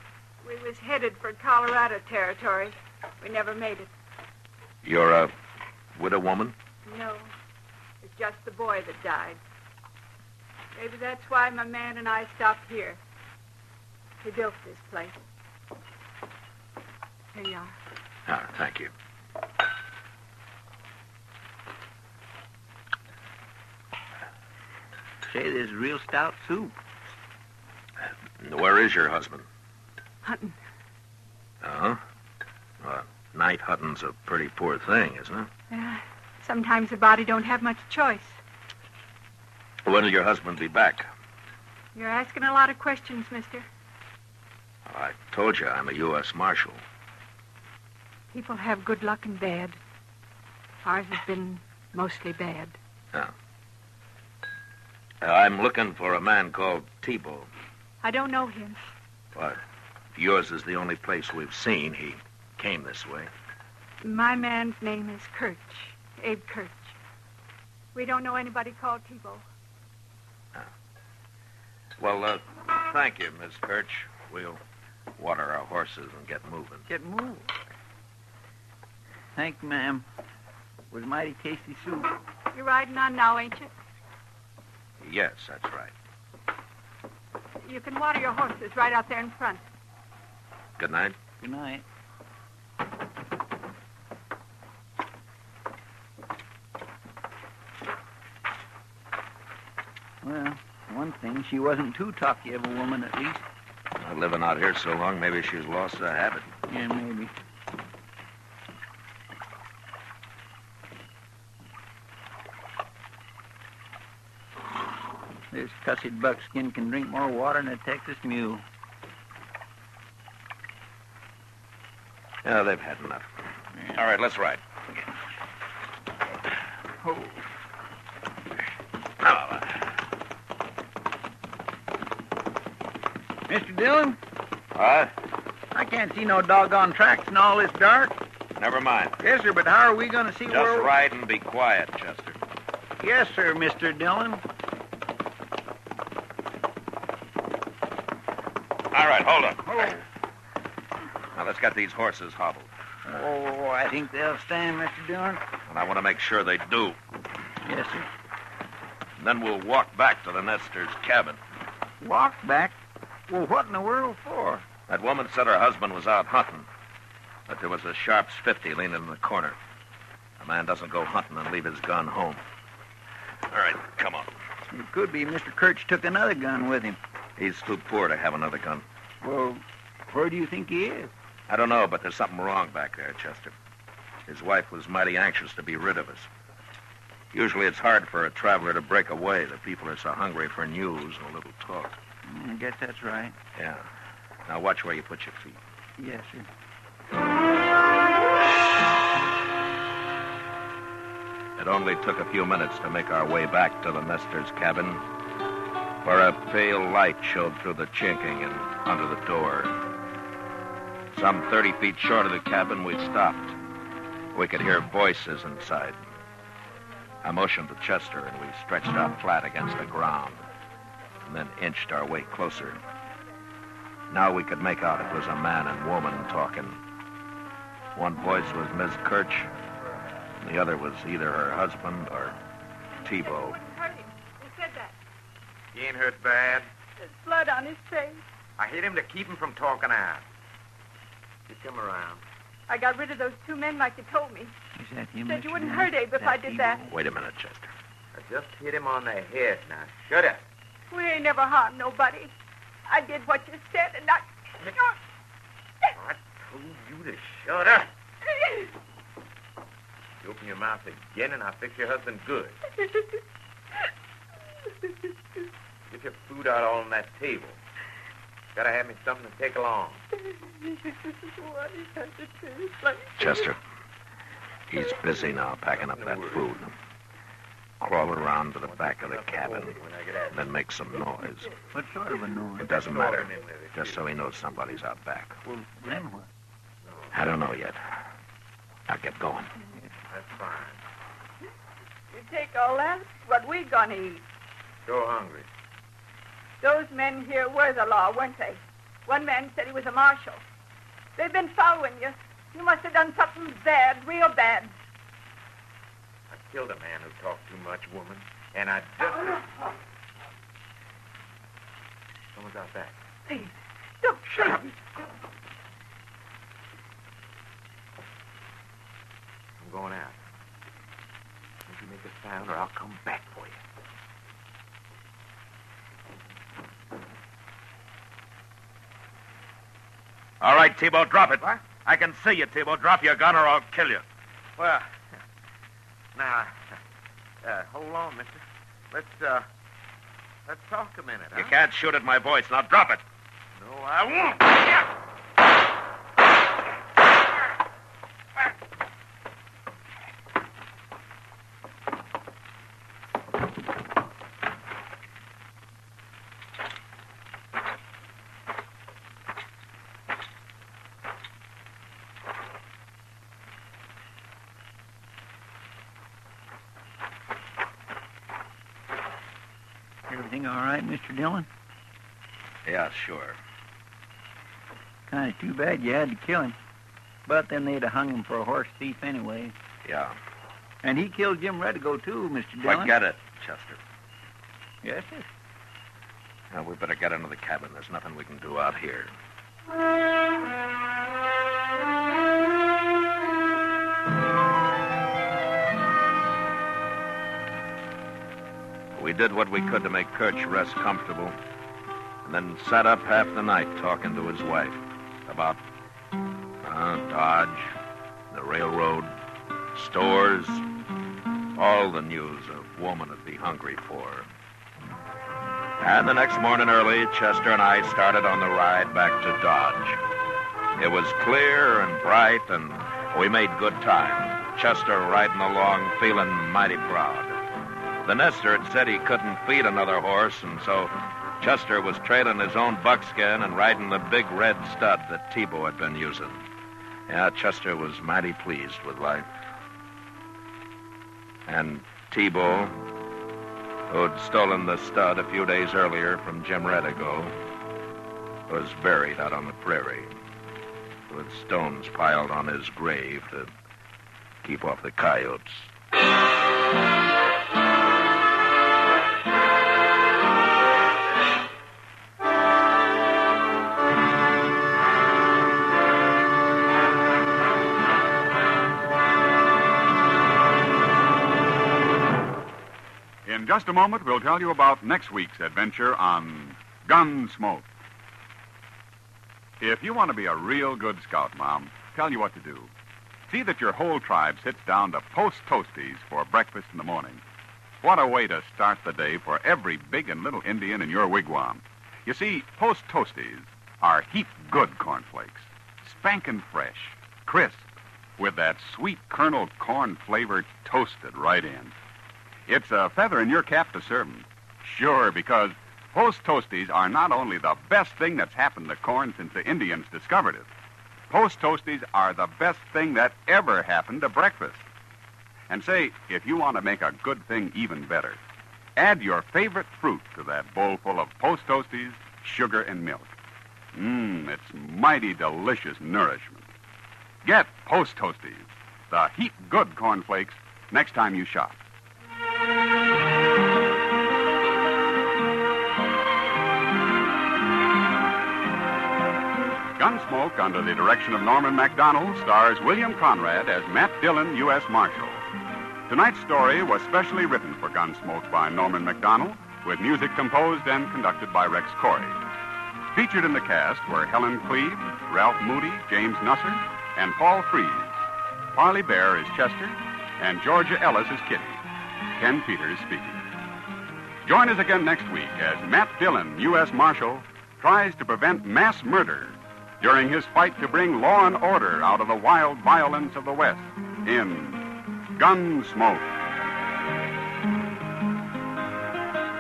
We was headed for Colorado territory. We never made it. You're a widow woman? No. It's just the boy that died. Maybe that's why my man and I stopped here. He built this place. Here you are. Ah, thank you. Say, this is real stout soup. Where is your husband? Hutton. Uh-huh. Well, night hunting's a pretty poor thing, isn't it? Yeah. Sometimes the body don't have much choice. When'll your husband be back? You're asking a lot of questions, mister. I told you I'm a U.S. Marshal. People have good luck and bad. Ours has been mostly bad. I'm looking for a man called Tebow. I don't know him. But if yours is the only place we've seen. He came this way. My man's name is Kirch. Abe Kirch. We don't know anybody called Tebow. Well, uh, thank you, Miss Kirch. We'll water our horses and get moving. Get moving? Thank you, ma'am. Was mighty tasty soup. You're riding on now, ain't you? Yes, that's right. You can water your horses right out there in front. Good night. Good night. Well, one thing, she wasn't too talky of a woman, at least. Uh, living out here so long, maybe she's lost the habit. Yeah, maybe. This cussed buckskin can drink more water than a Texas mule. Yeah, they've had enough. All right, let's ride. Oh. Now, Mr. Dillon, what? I can't see no doggone tracks in all this dark. Never mind. Yes, sir, but how are we going to see Just where... ride and be quiet, Chester. Yes, sir, Mr. Dillon. All right, hold on. Oh. Now, let's get these horses hobbled. Oh, I think they'll stand, Mr. Dillon. And I want to make sure they do. Yes, sir. And then we'll walk back to the nester's cabin. Walk back? Well, what in the world for? That woman said her husband was out hunting. But there was a Sharps 50 leaning in the corner. A man doesn't go hunting and leave his gun home. All right, come on. It could be Mr. Kirch took another gun with him. He's too poor to have another gun. Well, where do you think he is? I don't know, but there's something wrong back there, Chester. His wife was mighty anxious to be rid of us. Usually it's hard for a traveler to break away. The people are so hungry for news and a little talk. Mm, I guess that's right. Yeah. Now watch where you put your feet. Yes, sir. It only took a few minutes to make our way back to the nester's cabin, where a pale light showed through the chinking and under the door. Some 30 feet short of the cabin, we stopped. We could hear voices inside. I motioned to Chester, and we stretched out flat against the ground, and then inched our way closer. Now we could make out it was a man and woman talking. One voice was Miss Kirch, and the other was either her husband or Tebow. Hurt him. He said that. He ain't hurt bad. There's blood on his face. I hit him to keep him from talking out. You come around. I got rid of those two men like you told me. Is that him? Said you wouldn't hurt Abe if I did that. Wait a minute, Chester. I just hit him on the head. Now, shut up. We ain't never harmed nobody. I did what you said, and I. I told you to shut up. You open your mouth again, and I'll fix your husband good. Get your food out all on that table. Gotta have me something to take along. Chester. He's busy now packing up that food. Crawl around to the back of the cabin, When I get out. then make some noise. What sort of a noise? It doesn't matter, just so he knows somebody's out back. Well, then what? I don't know yet. I'll get going. That's fine. You take all that, what we gonna eat? So hungry. Those men here were the law, weren't they? One man said he was a marshal. They've been following you. You must have done something bad, real bad. I killed a man who talked too much, woman. And I just... Someone's out back. Please, don't shoot. I'm going out. Don't you make a sound or I'll come back for you. All right, Tebow, drop it. What? I can see you, Tebow. Drop your gun or I'll kill you. Well, now, uh, hold on, mister. Let's, uh, let's talk a minute, You huh? can't shoot at my voice. Now drop it. No, I won't. Everything all right, Mr. Dillon? Yeah, sure. Kind of too bad you had to kill him. But then they'd have hung him for a horse thief anyway. Yeah. And he killed Jim Redigo, too, Mr. Dillon. Forget it, Chester. Yes, sir. Now, we better get into the cabin. There's nothing we can do out here. We did what we could to make Kirch rest comfortable, and then sat up half the night talking to his wife about uh, Dodge, the railroad, stores, all the news a woman would be hungry for. And the next morning early, Chester and I started on the ride back to Dodge. It was clear and bright, and we made good time. Chester riding along feeling mighty proud. The nester had said he couldn't feed another horse, and so Chester was trailing his own buckskin and riding the big red stud that Tebow had been using. Yeah, Chester was mighty pleased with life. And Tebow, who'd stolen the stud a few days earlier from Jim Redigo, was buried out on the prairie with stones piled on his grave to keep off the coyotes. Just a moment, we'll tell you about next week's adventure on Gunsmoke. If you want to be a real good scout, Mom, tell you what to do. See that your whole tribe sits down to post toasties for breakfast in the morning. What a way to start the day for every big and little Indian in your wigwam. You see, post toasties are heap good cornflakes, spankin' fresh, crisp, with that sweet kernel corn flavor toasted right in. It's a feather in your cap to serve 'em. Sure, because Post Toasties are not only the best thing that's happened to corn since the Indians discovered it, Post Toasties are the best thing that ever happened to breakfast. And say, if you want to make a good thing even better, add your favorite fruit to that bowl full of Post Toasties, sugar, and milk. Mmm, it's mighty delicious nourishment. Get Post Toasties, the heap good cornflakes, next time you shop. Gunsmoke, under the direction of Norman Macdonnell, stars William Conrad as Matt Dillon, U.S. Marshal. Tonight's story was specially written for Gunsmoke by Norman Macdonnell, with music composed and conducted by Rex Koury. Featured in the cast were Helen Kleeb, Ralph Moody, James Nusser, and Paul Frees. Parley Baer is Chester, and Georgia Ellis is Kitty. Ken Peters speaking. Join us again next week as Matt Dillon, U.S. Marshal, tries to prevent mass murder during his fight to bring law and order out of the wild violence of the West in Gunsmoke.